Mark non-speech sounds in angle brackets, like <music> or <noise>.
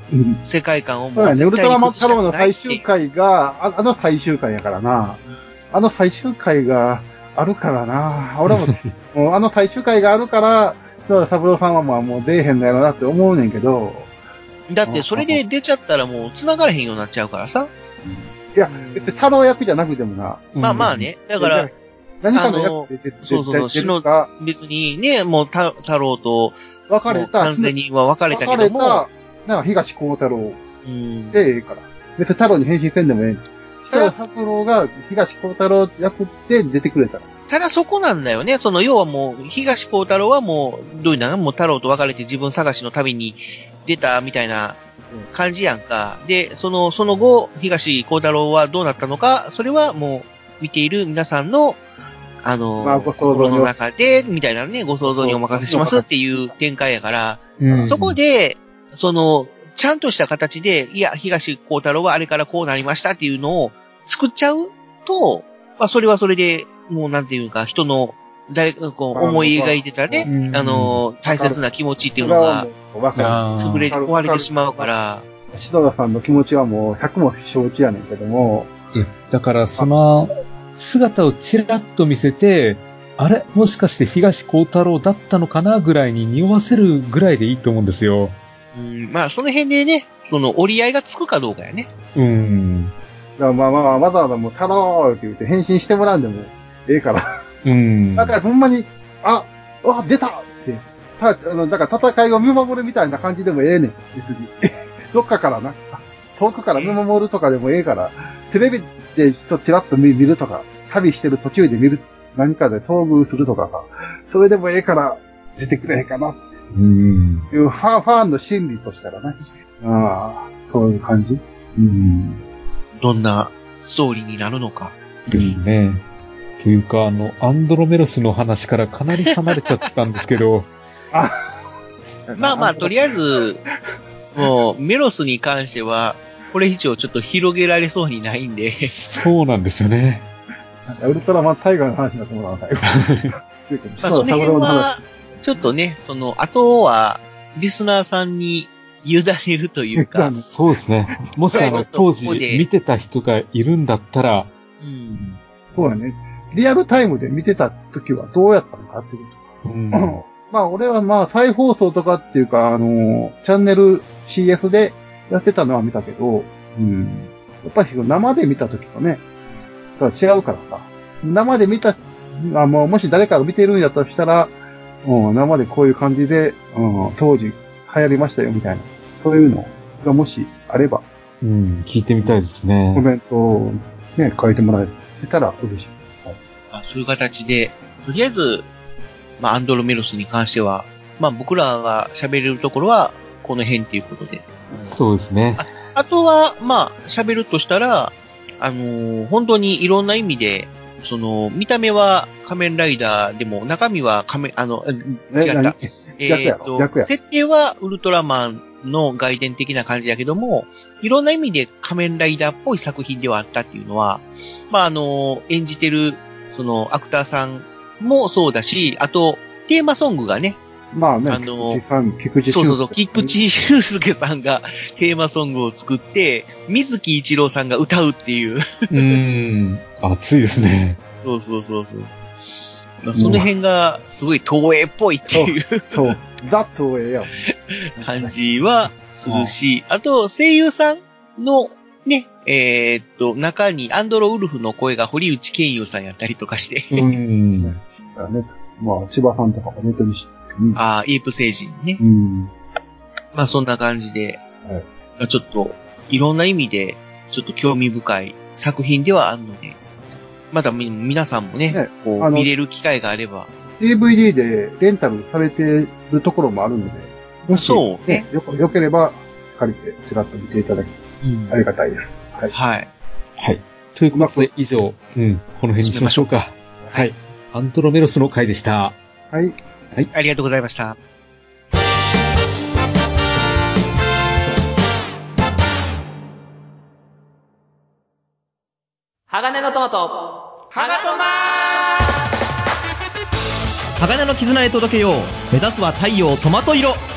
うん世界観をそもうやうね、絶ウルト対にラマン太崩したく郎のないっ最て終回が、ああの最終回やからな。あの最終回があるからな。俺 <laughs> も、もうあの最終回があるから、だから三郎さんはまあもう出えへんのやろなって思うねんけど、だって、それで出ちゃったらもう繋がれへんようになっちゃうからさ。いや、別に太郎役じゃなくてもな。まあまあね。だから、、何かの役で出てそうそうそう出てるか、別にね、もうた太郎と、別もれうた、完全には別れたけど別れもた、なんか東光太郎うん。でええから。別に太郎に変身せんでもええねん。したら三郎が東光太郎役で出てくれたら。ただそこなんだよね。その、要はもう、東光太郎はもう、どういうのもう太郎と別れて自分探しの旅に出たみたいな感じやんか。で、その、その後、東光太郎はどうなったのか、それはもう、見ている皆さんの、あの、まあご想像に心の中で、みたいなね、ご想像にお任せしますっていう展開やから、うんそこ、で、その、ちゃんとした形で、いや、東光太郎はあれからこうなりましたっていうのを作っちゃうと、まあ、それはそれで、もうなんていうか、人の、誰かこう、思い描いてたね、うんあの、大切な気持ちっていうそれのはがも、うわかる。あー潰れ、壊れてしまうから、篠田さんの気持ちはもう100も承知やねんけども、うんだから、その、姿をちらっと見せて、あれもしかして東光太郎だったのかなぐらいに匂わせるぐらいでいいと思うんですよ。うん、まあ、その辺でね、その折り合いがつくかどうかやね。うん。だからまあまあ、わざわざもう、太郎って言って変身してもらんでもええから。うん。だからほんまに、あ、あ、出たって。たあの、だから戦いを見守るみたいな感じでもええねん。別に。 <laughs> どっかからな。遠くから見守るとかでもええから、テレビでちょっとチラッと見見るとか、旅してる途中で見る、何かで遭遇するとかさ、それでもええから出てくれへんかなっうん。いうファン、ファンの心理としたらね。ああ、そういう感じ。うん。どんなストーリーになるのか。ですね。というか、あの、アンドロメロスの話からかなり離れちゃったんですけ <laughs> ど、まあまあ、とりあえず、もう、メロスに関しては、これ以上ちょっと広げられそうにないんで、そうなんですよね。あえず。ウルトラマンタイガーの話になってもらわないと。っていうかまあ、その辺。話は、ちょっとね、その、あとは、リスナーさんに委ねるという <laughs> か、そうです <laughs> ね。もしあちょの、っとこ当こで時見てた人がいるんだったら、うん。そうやね。リアルタイムで見てた時はどうやったのかっていううんこと。 <clears throat> まあ俺はまあ再放送とかっていうか、あのーチャンネル CS でやってたのは見たけど、うん。やっぱり生で見た時とね、とは違うからさ。生で見た、あもうもし誰かが見てるんやったとしたら、うん、生でこういう感じで、うん、当時流行りましたよみたいな。そういうのがもしあれば、うん、聞いてみたいですコね。メントをね、書いてもらえたら嬉しい。まあ、そういう形で、とりあえず、まあ、アンドロメロスに関しては、まあ、僕らが喋れるところは、この辺っていうことで。そうですね。あとは、まあ、喋るとしたら、あのー本当にいろんな意味で、その、見た目は仮面ライダーでも、中身は仮面、あの、えね違った。何逆えやっろと逆や、設定はウルトラマンの外伝的な感じだけども、いろんな意味で仮面ライダーっぽい作品ではあったっていうのは、まあ、あの、演じてる、その、アクターさんもそうだし、あと、テーマソングがね、まあね、あの菊ー池さん、菊池そうそうそう、俊介菊池修介さんがテーマソングを作って、水木一郎さんが歌うっていう、 <laughs> うん。暑いですね。そうそうそうそう。まあその辺が、すごい東映っぽいっていうそう。ザ・東映や。 <laughs> 感じはするし、あと声優さんのね、えーっと、中にアンドロウルフの声が堀内健優さんやったりとかして、うん。だね。まあ、千葉さんとかもネットにし、うん。ああ、イープ星人ね。うん。まあそんな感じで、はいまあちょっと、いろんな意味で、ちょっと興味深い作品ではあるので、まだみ皆さんもね、ねこあのう見れる機会があれば、 DVD でレンタルされてるところもあるので、もし、そうねね、よよければ、借りて、ちらっと見ていただき、ありがたいです。はい。はい。はい。ということで、以上、うん、この辺にしましょうか。はい。アントロメロスの回でした。はい。ありがとうございました。鋼のトマト。ハガトマ鋼の絆へ届けよう目指すは太陽トマト色